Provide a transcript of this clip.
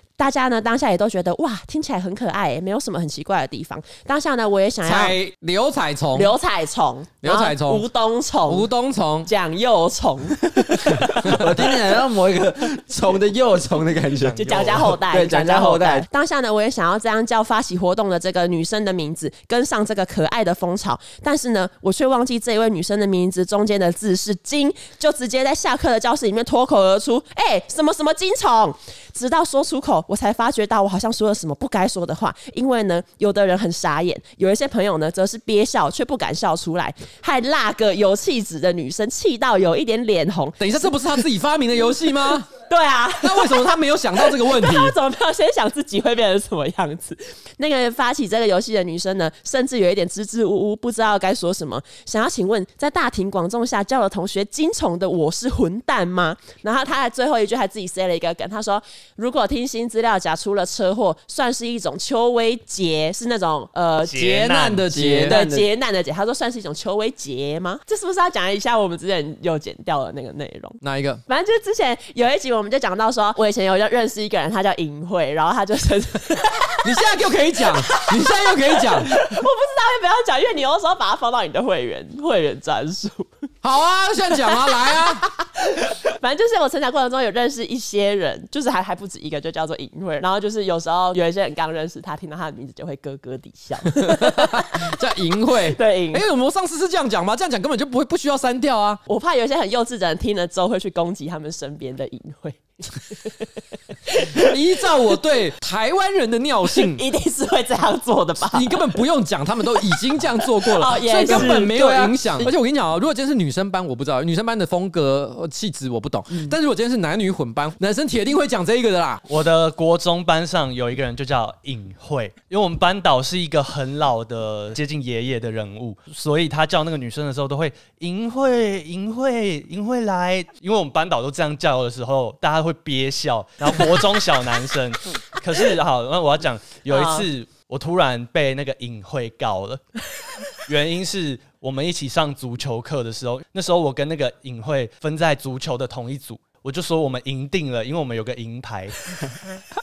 大家呢当下也都觉得哇，听起来很可爱，没有什么很奇怪的地方。当下呢，我也想要刘彩虫、刘彩虫、刘彩虫、吴冬虫、吴冬虫、蒋幼虫。我听起来像某一个虫的幼虫的感觉，就蒋家后代，对，蒋家后代。当下呢，我也想要这样叫发起活动的这个女生的名字，跟上这个可爱的风潮。但是呢，我却忘记这一位女生的名字中间的字是金，就直接在下课的教室里面脱口而出：“哎、欸，什么什么金虫。”直到说出口，我才发觉到我好像说了什么不该说的话。因为呢，有的人很傻眼，有一些朋友呢则是憋笑却不敢笑出来，还那个有气质的女生气到有一点脸红。等一下，这不是他自己发明的游戏吗？对啊，那为什么他没有想到这个问题？他怎么没有先想自己会变成什么样子？那个发起这个游戏的女生呢，甚至有一点支支吾吾，不知道该说什么。想要请问，在大庭广众下叫了同学惊虫的我是混蛋吗？然后他在最后一句还自己塞了一个梗，他说：“如果听新资料夹出了车祸，算是一种秋薇劫，是那种呃劫难的劫，对劫难的劫。”他说算是一种秋薇劫吗？这是不是要讲一下我们之前又剪掉的那个内容？哪一个？反正就是之前有一集我。我们就讲到说，我以前有认识一个人，他叫银慧，然后他就是，你现在又可以讲，你现在又可以讲，我不知道要不要讲，因为你有时候把它放到你的会员会员专属。好啊，现在讲啊，来啊，反正就是我成长过程中有认识一些人，就是还还不止一个，就叫做淫秽，然后就是有时候有一些人刚认识他，听到他的名字就会咯咯地笑，叫淫秽，对，淫。哎，我们上次是这样讲吗？这样讲根本就不会不需要删掉啊。我怕有一些很幼稚的人听了之后会去攻击他们身边的淫秽。依照我对台湾人的尿性，一定是会这样做的吧？你根本不用讲，他们都已经这样做过了，所以根本没有影响。而且我跟你讲啊，如果今天是女生班，我不知道女生班的风格气质我不懂，但是如果今天是男女混班，男生铁定会讲这一个的啦。我的国中班上有一个人就叫尹慧，因为我们班导是一个很老的接近爷爷的人物，所以他叫那个女生的时候都会尹慧、尹慧、尹慧来，因为我们班导都这样叫的时候，大家会。憋笑，然后国中小男生，可是好，那我要讲，有一次我突然被那个隐晦告了，原因是我们一起上足球课的时候，那时候我跟那个隐晦分在足球的同一组，我就说我们赢定了，因为我们有个银牌，